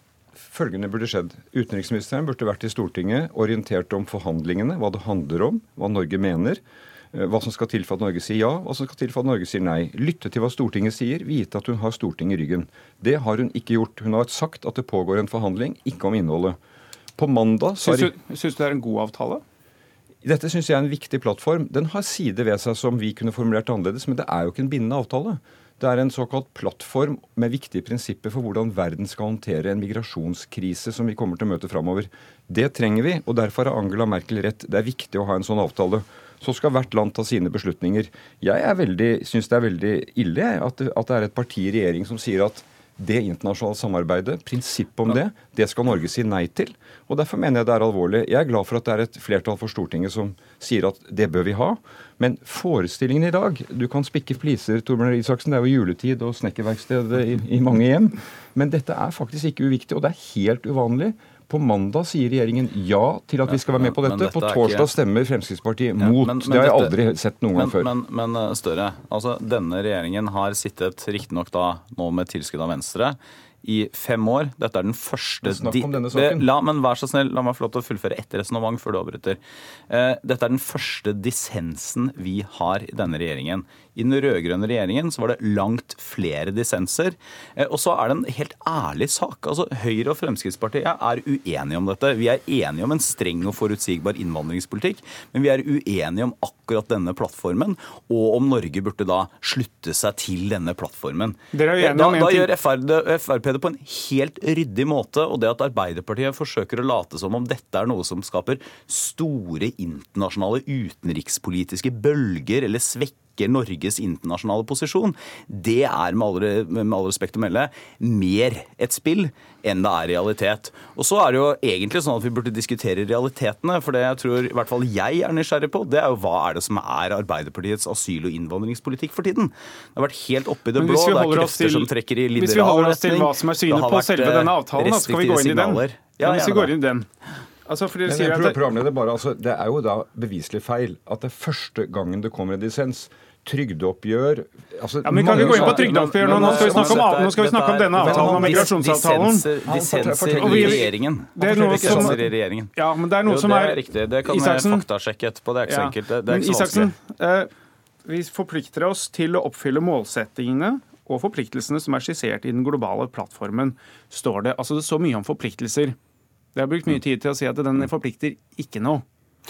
Følgende burde skjedd. Utenriksministeren burde vært i Stortinget, orientert om forhandlingene, hva det handler om, hva Norge mener. Eh, hva som skal til for at Norge sier ja, hva som skal til for at Norge sier nei. Lytte til hva Stortinget sier, vite at hun har Stortinget i ryggen. Det har hun ikke gjort. Hun har sagt at det pågår en forhandling, ikke om innholdet. På mandag Syns du, syns du det er en god avtale? Dette syns jeg er en viktig plattform. Den har sider ved seg som vi kunne formulert annerledes, men det er jo ikke en bindende avtale. Det er en såkalt plattform med viktige prinsipper for hvordan verden skal håndtere en migrasjonskrise som vi kommer til å møte framover. Det trenger vi, og derfor har Angela Merkel rett. Det er viktig å ha en sånn avtale. Så skal hvert land ta sine beslutninger. Jeg syns det er veldig ille at at det er et parti i regjering som sier at det internasjonale samarbeidet, prinsippet om det, det skal Norge si nei til. Og Derfor mener jeg det er alvorlig. Jeg er glad for at det er et flertall for Stortinget som sier at det bør vi ha. Men forestillingen i dag Du kan spikke fliser, Torbjørn Isaksen. Det er jo juletid og snekkerverksted i, i mange hjem. Men dette er faktisk ikke uviktig, og det er helt uvanlig på mandag sier regjeringen ja til at vi skal være med på dette. dette på torsdag stemmer Fremskrittspartiet mot. Men, men det har jeg aldri sett noen gang før. Men, men, eh, Støre, altså denne regjeringen har sittet riktignok da nå med tilskudd av Venstre i fem år. Dette er den første Snakk om denne saken. La, men vær så snill, la meg få lov til å fullføre ett resonnement før du avbryter. Eh, dette er den første dissensen vi har i denne regjeringen. I den rød-grønne regjeringen så var det langt flere dissenser. Eh, og så er det en helt ærlig sak. Altså, Høyre og Fremskrittspartiet er uenige om dette. Vi er enige om en streng og forutsigbar innvandringspolitikk, men vi er uenige om akkurat denne plattformen, og om Norge burde da slutte seg til denne plattformen. Eh, da, da gjør Frp det på en helt ryddig måte, og det at Arbeiderpartiet forsøker å late som om dette er noe som skaper store internasjonale utenrikspolitiske bølger eller svekker svekker Norges internasjonale posisjon, det er med all, med all respekt å melde mer et spill enn det er realitet. Og så er det jo egentlig sånn at vi burde diskutere realitetene. For det jeg tror i hvert fall jeg er nysgjerrig på, det er jo hva er det som er Arbeiderpartiets asyl- og innvandringspolitikk for tiden. Det har vært helt oppe i det blå. Det er krefter til, som trekker i liberal retning. Hvis vi holder oss til hva som er synet på selve denne avtalen, da skal vi gå inn i den. Ja, hvis vi går inn i den. Altså, fordi Men, jeg prøver, bare, altså, Det er jo da beviselig feil at det er første gangen det kommer en dissens trygdeoppgjør altså, ja, men Kan vi gå inn på trygdeoppgjør nå? Nå skal vi snakke om, nå skal vi snakke om denne avtalen, om migrasjonsavtalen. Dissenser i regjeringen. Det er noe som. Ja, men det er noe som er riktig. Det kan jeg faktasjekke etterpå. Det er ikke så enkelt. Det er ikke så vanskelig. Vi forplikter oss til å oppfylle målsettingene og forpliktelsene som er skissert i den globale plattformen, står det. Altså det står mye om forpliktelser. Det har brukt mye tid til å si at den forplikter ikke noe.